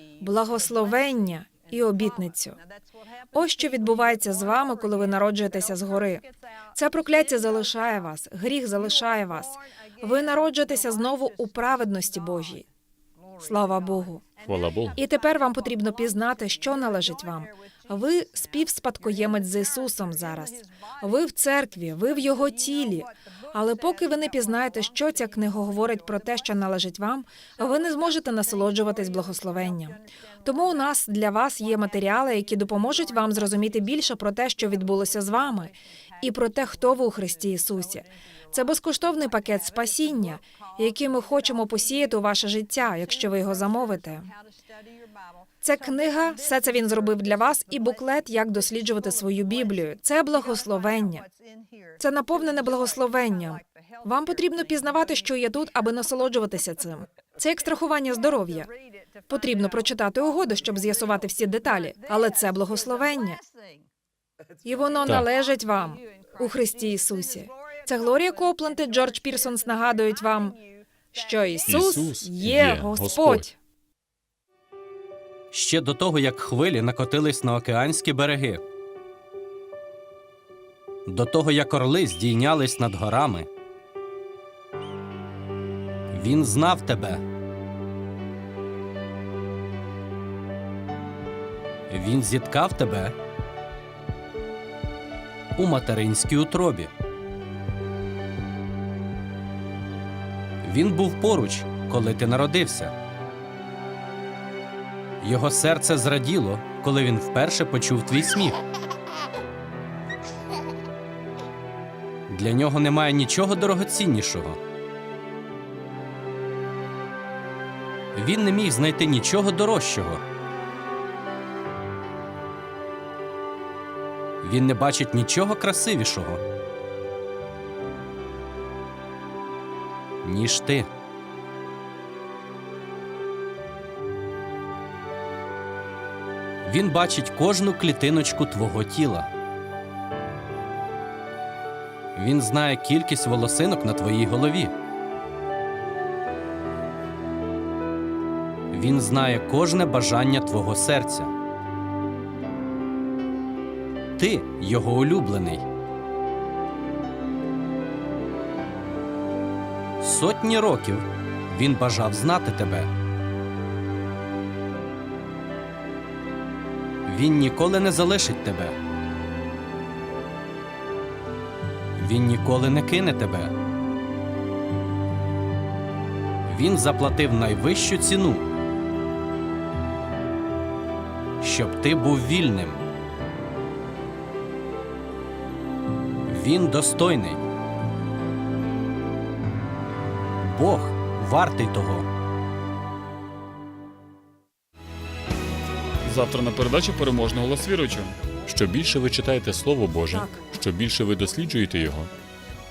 благословення і обітницю. Ось що відбувається з вами, коли ви народжуєтеся згори. Це прокляття залишає вас, гріх залишає вас. Ви народжуєтеся знову у праведності Божій. Слава Богу. Хвала Богу. І тепер вам потрібно пізнати, що належить вам. Ви співспадкоємець з Ісусом зараз. Ви в церкві, ви в Його тілі. Але поки ви не пізнаєте, що ця книга говорить про те, що належить вам, ви не зможете насолоджуватись благословенням. Тому у нас для вас є матеріали, які допоможуть вам зрозуміти більше про те, що відбулося з вами, і про те, хто ви у Христі Ісусі. Це безкоштовний пакет спасіння, який ми хочемо посіяти у ваше життя, якщо ви його замовите. Це книга, все це він зробив для вас, і буклет, як досліджувати свою Біблію. Це благословення. Це наповнене благословенням. Вам потрібно пізнавати, що є тут, аби насолоджуватися цим. Це як страхування здоров'я. Потрібно прочитати угоду, щоб з'ясувати всі деталі, але це благословення. І воно Так. належить вам у Христі Ісусі. Це Глорія Копланд і Джордж Пірсонс нагадують вам, що Ісус, Ісус є є Господь. Господь. ще до того, як хвилі накотились на океанські береги, до того, як орли здійнялись над горами. Він знав тебе. Він зіткав тебе у материнській утробі. Він був поруч, коли ти народився. Його серце зраділо, коли він вперше почув твій сміх. Для нього немає нічого дорогоціннішого. Він не міг знайти нічого дорожчого. Він не бачить нічого красивішого, ніж ти. Він бачить кожну клітиночку твого тіла. Він знає кількість волосинок на твоїй голові. Він знає кожне бажання твого серця. Ти його улюблений. Сотні років він бажав знати тебе. Він ніколи не залишить тебе. Він ніколи не кине тебе. Він заплатив найвищу ціну, щоб ти був вільним. Він достойний. Бог вартий того. Завтра на передачі переможний голос віруючого. Що більше ви читаєте Слово Боже, Так. що більше ви досліджуєте його,